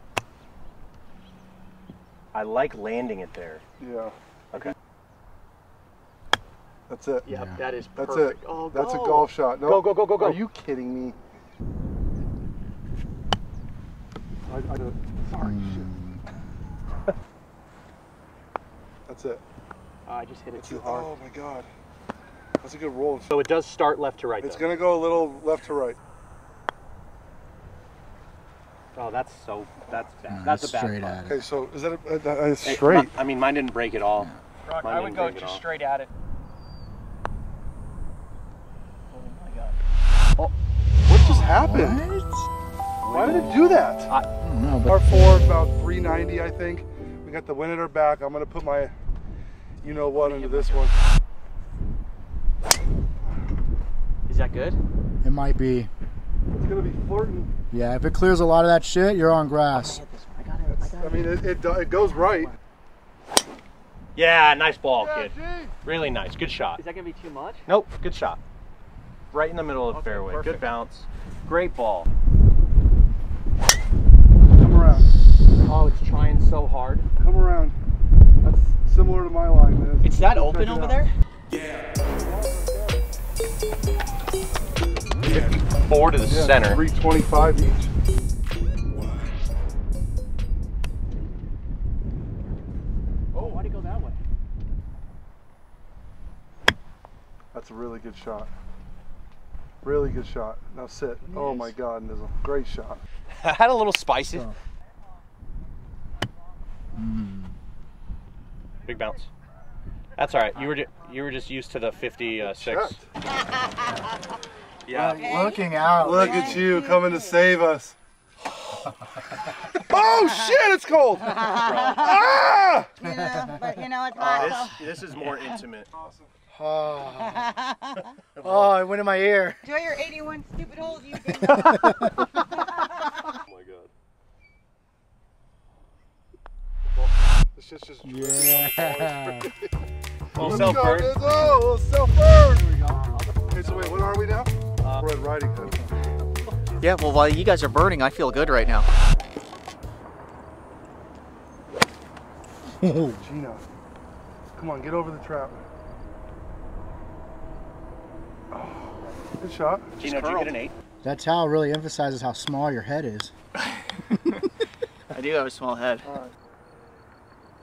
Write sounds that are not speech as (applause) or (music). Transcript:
I like landing it there. Yeah. Okay. That's it. Yep, that is That's perfect. it. Oh, That's a golf shot. No. Go, go, go, go, go. Are you kidding me? I, I, don't sorry, hmm. shit. That's it. Oh, I just hit it That's too it. hard. Oh my god. That's a good roll. So it does start left to right. It's gonna go a little left to right. Oh, that's so. That's bad. No, that's a it's bad. straight putt. at it. Okay, so is that a, uh, uh, it's Hey, straight? mi- I mean, mine didn't break at all. Rock, I would go just straight at it. Oh my god. Oh, What just happened? Why did it do that? I don't know, but Par four, about 390, I think. We got the wind at our back. I'm gonna put my, you know what, into this one. Is that good? it might be. It's gonna be flirting. Yeah, if it clears a lot of that shit, you're on grass. Hit this one. I. I I mean, it, it, it goes right. Yeah, nice ball, Yeah, kid. gee. Really nice. Good shot. Is that gonna be too much? Nope. Good shot. Right in the middle of the Okay, fairway. Good bounce. Great ball. Come around. Oh, it's trying so hard. Come around. That's similar to my line. man. It's that Check open it over out. there? Four to the Yeah, center. 325 each. Oh, why'd it go that way? That's a really good shot. Really good shot. Now sit. Oh my God, Nizzle. Great shot. I (laughs) had a little spicy. So. Big bounce. That's all right. You were you were just used to the 56. Uh, Checked. (laughs) Yeah. Looking out. Look at you coming to save us. (laughs) oh shit, it's cold. (laughs) ah! You know, but you know it's hot. This this is more (laughs) intimate. Oh, oh, it went in my ear. enjoy your 81 stupid holes you can. Oh my god. This shit's just Yeah. Full Let's self go, first. Nizzle. Little self first. Okay, so wait, what are we now? We're Riding Hood. Yeah, well, while you guys are burning, I feel good right now. Gino. Come on, get over the trap. Oh, good shot. Gino, did you get an eight? That towel really emphasizes how small your head is. (laughs) I do have a small head.